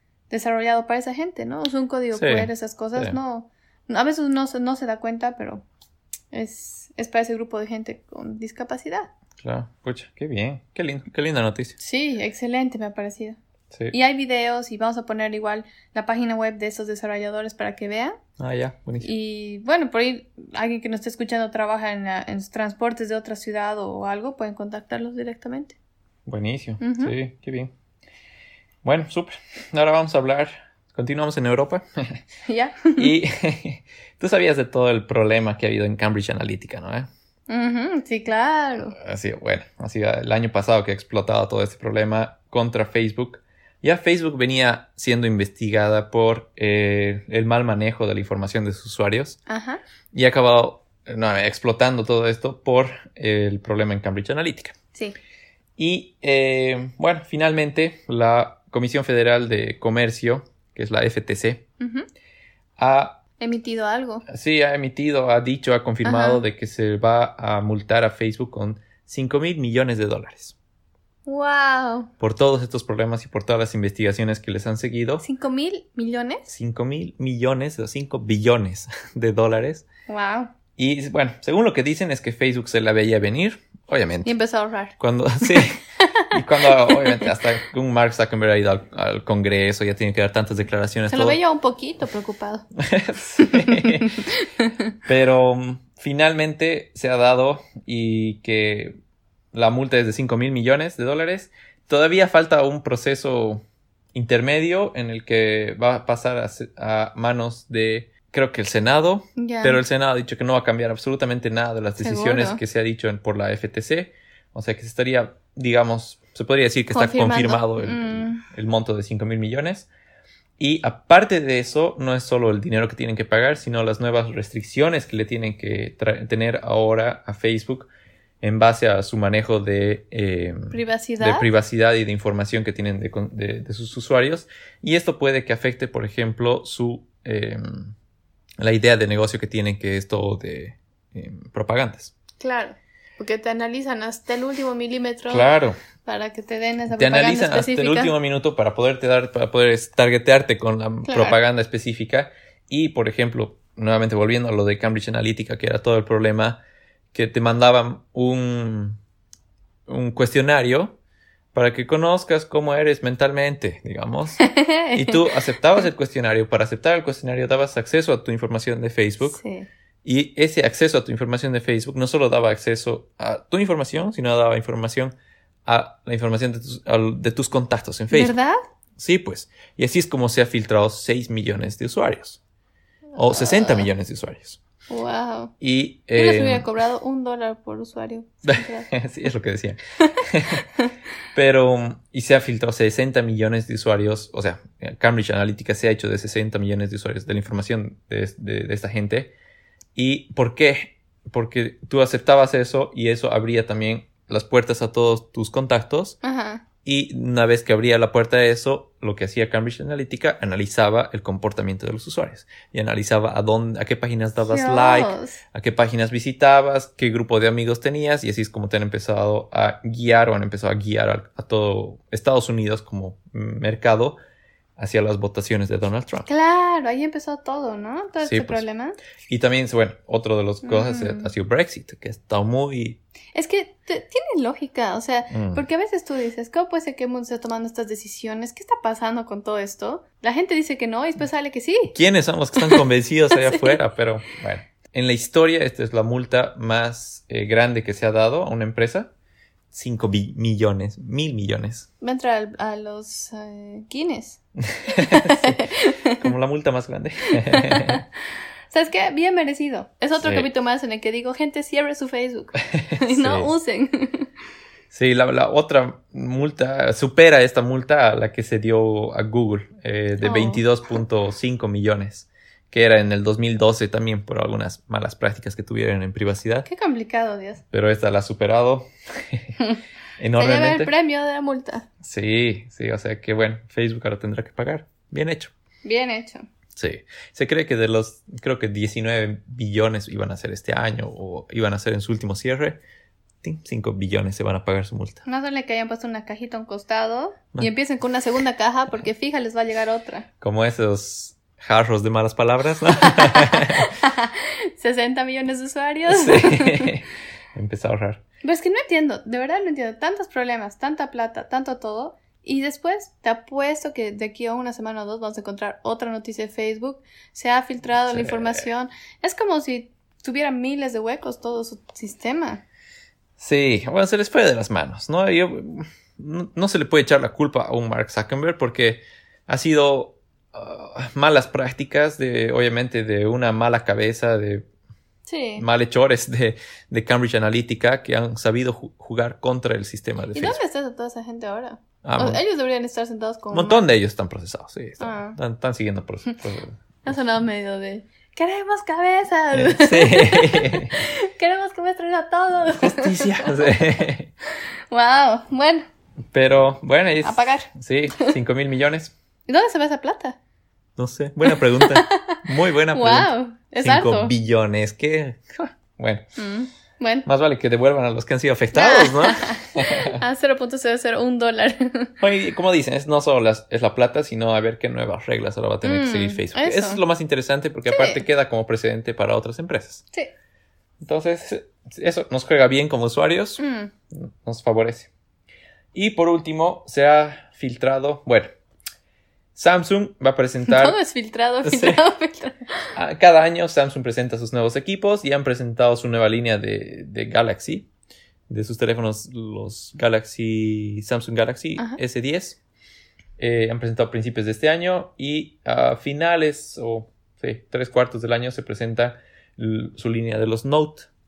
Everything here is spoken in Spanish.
desarrollado para esa gente, ¿no? Es un código Sí, QR, esas cosas, sí. no. A veces no, se- no se da cuenta, pero es, es para ese grupo de gente con discapacidad. Claro, pucha, qué bien. Qué, lindo, qué linda noticia. Sí, excelente me ha parecido. Sí. Y hay videos y vamos a poner igual la página web de esos desarrolladores para que vean. Ah, ya, buenísimo. Y bueno, por ahí alguien que nos esté escuchando trabaja en, la- en los transportes de otra ciudad o algo, pueden contactarlos directamente. Buenísimo. Ujú. Sí, qué bien. Bueno, súper. Ahora vamos a hablar. Continuamos en Europa. ¿Ya? y tú sabías de todo el problema que ha habido en Cambridge Analytica, ¿no? eh? Ujú, sí, claro. Así, bueno, así ah, el año pasado que ha explotado todo este problema contra Facebook. Ya Facebook venía siendo investigada por eh, el mal manejo de la información de sus usuarios Ajá. y ha acabado eh, no, explotando todo esto por el problema en Cambridge Analytica. Sí. Y eh, bueno, finalmente la Comisión Federal de Comercio, que es la FTC, Ujú. ha Emitido algo. Sí, ha emitido, ha dicho, ha confirmado Ajá. de que se va a multar a Facebook con 5 mil millones de dólares ¡Wow! por todos estos problemas y por todas las investigaciones que les han seguido. ¿Cinco mil millones? 5 mil millones o 5 billones de dólares. ¡Wow! Y bueno, según lo que dicen es que Facebook se la veía venir, Y obviamente. empezó a ahorrar. Cuando, sí, y cuando obviamente hasta un Mark Zuckerberg ha ido al, al Congreso, ya tiene que dar tantas declaraciones. Se lo todo. veía un poquito preocupado. Sí. Pero mm, finalmente se ha dado y que la multa es de 5 mil millones de dólares. Todavía falta un proceso intermedio en el que va a pasar a, se- a manos de, creo que el Senado. Ya. Pero el Senado ha dicho que no va a cambiar absolutamente nada de las decisiones Seguro. que se ha dicho en- por la FTC. O sea que se estaría, digamos, se podría decir que está Confirmando. confirmado el, el- Mm. el monto de 5 mil millones. Y aparte de eso, no es solo el dinero que tienen que pagar, sino las nuevas restricciones que le tienen que tra- tener ahora a Facebook en base a su manejo de, eh, de Privacidad. privacidad y de información que tienen de, con- de- de sus usuarios. Y esto puede que afecte, por ejemplo, su eh, la idea de negocio que tienen, que es todo de eh, propagandas. claro. Porque te analizan hasta el último milímetro Claro. para que te den esa te propaganda analizan hasta específica. el último minuto para poderte dar, para poder targetearte con la propaganda específica. Y por ejemplo, nuevamente volviendo a lo de Cambridge Analytica, que era todo el problema, que te mandaban un, un cuestionario para que conozcas cómo eres mentalmente, digamos. Y tú aceptabas el cuestionario. Para aceptar el cuestionario dabas acceso a tu información de Facebook. Sí. Y ese acceso a tu información de Facebook no solo daba acceso a tu información, sino daba información a la información de tus, al- de tus contactos en Facebook. ¿Verdad? Sí, pues. Y así es como se ha filtrado 6 millones de usuarios. O Ah. 60 millones de usuarios. Wow. Y... Yo les eh, hubiera cobrado un dólar por usuario. sí, es lo que decía. Pero, y se ha filtrado 60 millones de usuarios, o sea, Cambridge Analytica se ha hecho de 60 millones de usuarios de la información de, de- de esta gente. ¿Y por qué? Porque tú aceptabas eso y eso abría también las puertas a todos tus contactos. Ajá. Y una vez que abría la puerta a eso, lo que hacía Cambridge Analytica, analizaba el comportamiento de los usuarios y analizaba a dónde, a qué páginas dabas like, Dios. a qué páginas visitabas, qué grupo de amigos tenías, y así es como te han empezado a guiar o han empezado a guiar al- a, todo Estados Unidos como mercado hacia las votaciones de Donald Trump. Claro, ahí empezó todo, ¿no? Todo este Sí, pues. problema. Y también, bueno, otro de las cosas eh, Mm. ha sido Brexit, que está muy... Es que te- tiene lógica, o sea, mm, porque a veces tú dices, ¿cómo puede ser que el mundo esté tomando estas decisiones? ¿Qué está pasando con todo esto? La gente dice que no y Mm. después sale que sí. ¿Quiénes son los que están convencidos allá afuera? Pero bueno, en la historia esta es la multa más eh, grande que se ha dado a una empresa. 5 millones, mil millones. Va a entrar al- a los eh, Guinness. Como la multa más grande. ¿Sabes qué? Bien merecido. Es otro Sí. capítulo más en el que digo, gente, cierre su Facebook. y no Sí. usen. Sí, la, la otra multa supera esta multa a la que se dio a Google eh, de Oh. 22.5 millones, que era en el 2012 también por algunas malas prácticas que tuvieron en privacidad. Qué complicado, Dios. Pero esta la ha superado Se lleva el enormemente. premio de la multa. Sí, sí, o sea que bueno, Facebook ahora tendrá que pagar. Bien hecho. Bien hecho. Sí. Se cree que de los, creo que 19 billones iban a ser este año o iban a ser en su último cierre. 5 billones se van a pagar su multa. No solo que hayan puesto una cajita a un costado No. y empiecen con una segunda caja porque fija les va a llegar otra. Como esos jarros de malas palabras, ¿no? 60 millones de usuarios. Sí. Empecé a ahorrar. Pero es que no entiendo, de verdad no entiendo. Tantos problemas, tanta plata, tanto todo. Y después te apuesto que de aquí a una semana o dos vamos a encontrar otra noticia de Facebook. Se ha filtrado Sí. la información. Es como si tuviera miles de huecos todo su sistema. Sí, bueno, se les fue de las manos, ¿no? Yo- no, no se le puede echar la culpa a un Mark Zuckerberg porque ha sido ah, malas prácticas de, obviamente, de una mala cabeza, de Sí. malhechores de, de Cambridge Analytica que han sabido ju- jugar contra el sistema de ¿Y Facebook. dónde está toda esa gente ahora? Ah, O- mon- ellos deberían estar sentados como... un montón de ellos están procesados, sí, están, Ah. están- están siguiendo por, Ha sonado medio de... ¡Queremos cabezas! eh, Sí. ¡Queremos que me traen a todos! Justicia. sí. ¡Wow! Bueno, Pero bueno, es- a pagar. sí, 5 mil millones. ¿Y dónde se va esa plata? No sé, buena pregunta. Muy buena pregunta. ¡Wow! Es 5 harto. billones, ¿qué? Bueno, Mm, Bueno, más vale que devuelvan a los que han sido afectados, ¿no? a 0.001 dólar. Oye, como dicen, es no solo las- es la plata, sino a ver qué nuevas reglas ahora va a tener que Mm, seguir Facebook. eso. Eso. es lo más interesante porque aparte queda como precedente para otras empresas. sí. Entonces, eso nos juega bien como usuarios, Mm, nos favorece. Y por último, se ha filtrado, bueno, Samsung va a presentar, Todo es filtrado, Sí. filtrado, filtrado. a- Ah, cada año Samsung presenta sus nuevos equipos y han presentado su nueva línea de, de Galaxy, de sus teléfonos, los Galaxy, Samsung Galaxy Ajá. S10. Eh, han presentado a principios de este año y a finales o sí, tres cuartos del año se presenta l- su línea de los Note,